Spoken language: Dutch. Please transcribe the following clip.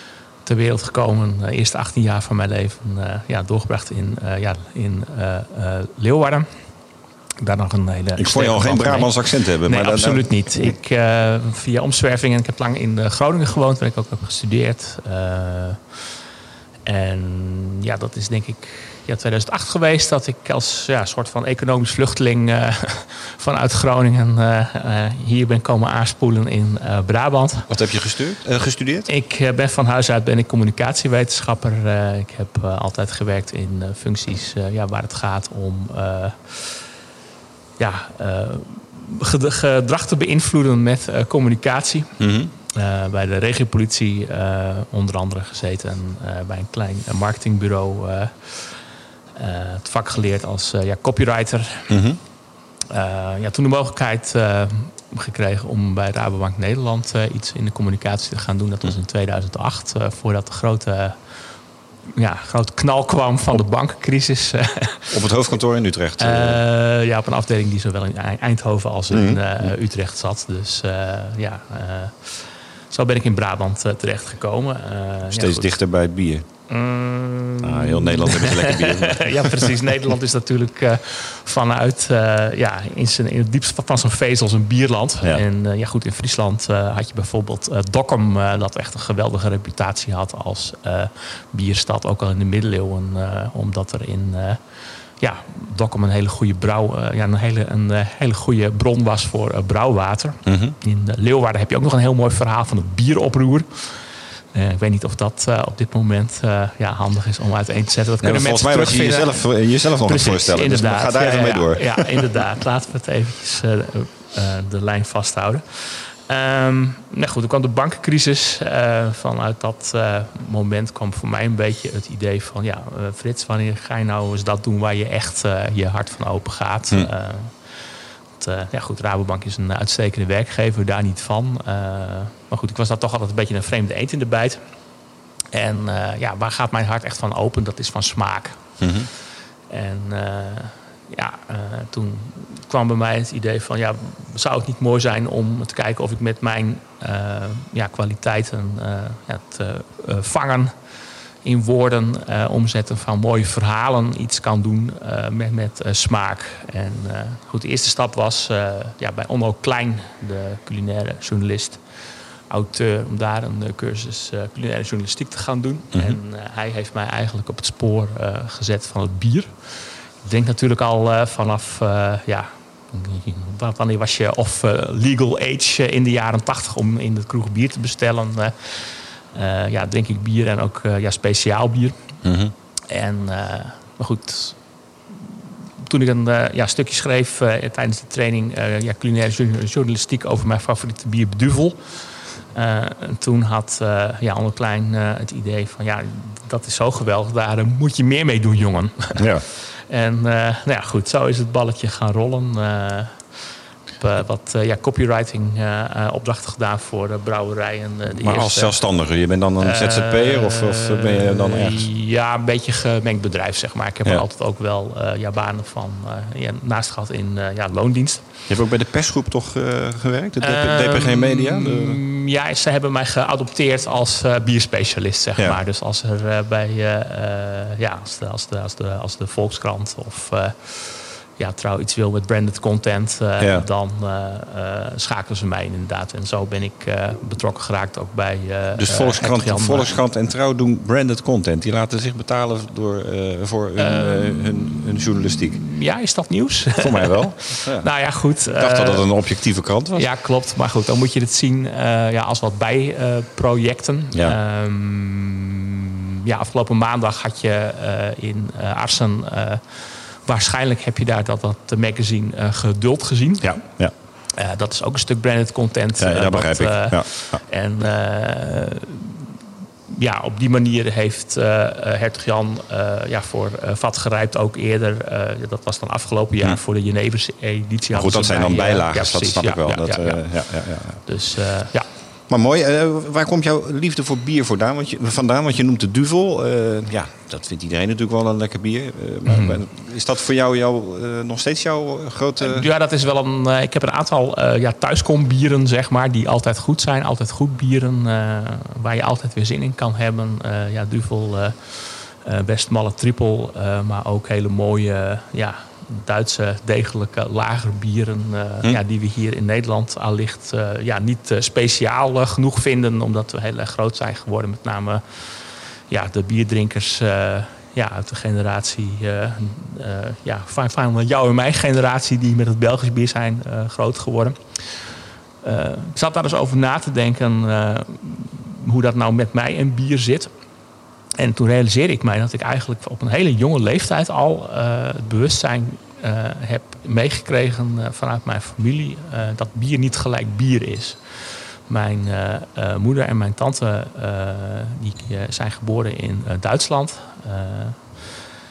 Eh, ter wereld gekomen. De eerste 18 jaar van mijn leven eh, ja, doorgebracht in, eh, ja, in eh, eh, Leeuwarden. Daar nog een hele. Ik vond je al geen Brabants accent hebben. Nee, maar dat- absoluut niet. Ik, eh, via omzwerving en ik heb lang in eh, Groningen gewoond, waar ik ook heb gestudeerd. Eh, En ja, dat is denk ik ja, 2008 geweest dat ik als ja, soort van economisch vluchteling uh, vanuit Groningen uh, hier ben komen aanspoelen in Brabant. Wat heb je gestuurd, gestudeerd? Ik ben van huis uit ben ik communicatiewetenschapper. ik heb altijd gewerkt in functies ja, waar het gaat om ja, gedrag te beïnvloeden met communicatie. Mm uh, bij de regiopolitie uh, onder andere gezeten. Uh, bij een klein marketingbureau het vak geleerd als ja, copywriter. Mm -hmm. ja, toen de mogelijkheid gekregen om bij Rabobank Nederland iets in de communicatie te gaan doen. Dat was in 2008, voordat de grote ja, grote knal kwam van de bankencrisis. Op het hoofdkantoor in Utrecht? ja, op een afdeling die zowel in Eindhoven als in mm -hmm. Utrecht zat. Dus ja, zo ben ik in Brabant uh, terechtgekomen. Steeds dichter bij het bier. Mm. Ah, heel Nederland heeft een lekker bier. ja, precies. Nederland is natuurlijk uh, vanuit ja, in, zijn, in het diepste van zijn vezels een bierland. Ja. En ja, goed, in Friesland had je bijvoorbeeld Dokkum, dat echt een geweldige reputatie had als bierstad. Ook al in de middeleeuwen, omdat er in ja, Dokkum een hele goede brouw, ja, een hele, een hele goede bron was voor brouwwater. Mm -hmm. In Leeuwarden heb je ook nog een heel mooi verhaal van het bieroproer. Ik weet niet of dat op dit moment ja, handig is om uiteen te zetten. Dat nee, kunnen volgens mij was je jezelf, jezelf nog Precies, voorstellen. Inderdaad, dus ga daar ja, even mee door. Ja, inderdaad. Laten we het eventjes de lijn vasthouden. Um, nou goed, er kwam de bankencrisis. Vanuit dat moment kwam voor mij een beetje het idee van... ja, Frits, wanneer ga je nou eens dat doen waar je echt je hart van open gaat? Hm. Want, ja goed, Rabobank is een uitstekende werkgever, daar niet van. maar goed, ik was daar toch altijd een beetje een vreemde eend in de bijt. En ja, waar gaat mijn hart echt van open? Dat is van smaak. Mm -hmm. En ja, uh, toen kwam bij mij het idee van... Ja, zou het niet mooi zijn om te kijken of ik met mijn ja, kwaliteiten... Ja, te vangen in woorden, omzetten van mooie verhalen... iets kan doen met, met smaak. En goed, de eerste stap was ja, bij Onno Klein, de culinaire journalist auteur om daar een cursus uh, culinaire journalistiek te gaan doen. Mm -hmm. En uh, hij heeft mij eigenlijk op het spoor uh, gezet van het bier. Ik denk natuurlijk al vanaf, ja, wanneer was je of legal age in de jaren tachtig om in de kroeg bier te bestellen. Ja, drink ik bier en ook ja, speciaal bier. Mm -hmm. En, maar goed, toen ik een ja, stukje schreef tijdens de training ja, culinaire journalistiek over mijn favoriete bier Beduvel. toen had ja, Anne Klein het idee van ja, dat is zo geweldig, daar moet je meer mee doen, jongen. Ja. En nou ja, goed, zo is het balletje gaan rollen. Uh, wat uh, ja, copywriting opdrachten gedaan voor de brouwerijen. maar eerste, als zelfstandige, je bent dan een ZZP'er of, of ben je dan echt? Ja, een beetje gemengd bedrijf zeg maar. Ik heb ja. er altijd ook wel ja, banen van ja, naast gehad in ja, loondienst. Je hebt ook bij de persgroep toch gewerkt, de DPG ehm, Media? De... Ja, ze hebben mij geadopteerd als bierspecialist zeg ja. maar. Dus als er bij ja, als de, als de, als de, als de Volkskrant of ja, trouw iets wil met branded content, uh, ja. dan uh, uh, schakelen ze mij inderdaad. En zo ben ik betrokken geraakt ook bij. dus Volkskrant, Volkskrant en Trouw doen branded content. Die laten zich betalen door, voor hun, Ehm, hun, hun, journalistiek. Ja, is dat nieuws? Voor mij wel. Ja. nou ja, goed. Ik dacht dat het een objectieve krant was. Ja, klopt. Maar goed, dan moet je het zien ja, als wat bijprojecten. Ja. Um, ja, afgelopen maandag had je in Arsen waarschijnlijk heb je daar dat, dat magazine uh, geduld gezien. Ja, ja. Uh, dat is ook een stuk branded content. Ja, dat begrijp ik. Ja, ja. En uh, ja, op die manier heeft Hertog Jan ja, voor Vat Gerijpt ook eerder... dat was dan afgelopen jaar voor de Genevers editie. Goed, dat zijn dan bijlagen, dat snap ik wel. Dat, ja, ja. Dus ja. Maar mooi, uh, waar komt jouw liefde voor bier vandaan? Want je, vandaan, want je noemt de Duvel. Uh, ja, dat vindt iedereen natuurlijk wel een lekker bier. Uh, maar, mm. Is dat voor jou, jou nog steeds jouw grote... Ja, dat is wel een... ik heb een aantal ja, thuiskombieren, zeg maar, die altijd goed zijn. Altijd goed bieren, waar je altijd weer zin in kan hebben. ja, Duvel, best malle triple, maar ook hele mooie... ja, Duitse degelijke lagerbieren uh, hm. ja, die we hier in Nederland allicht uh, ja, niet uh, speciaal genoeg vinden, omdat we heel erg groot zijn geworden. Met name ja, de bierdrinkers ja, uit de generatie, ja, van, van jou en mijn generatie, die met het Belgisch bier zijn groot geworden. ik zat daar eens over na te denken hoe dat nou met mij en bier zit. En toen realiseerde ik mij dat ik eigenlijk op een hele jonge leeftijd al het bewustzijn uh, heb meegekregen uh, vanuit mijn familie dat bier niet gelijk bier is. Mijn moeder en mijn tante die, zijn geboren in Duitsland.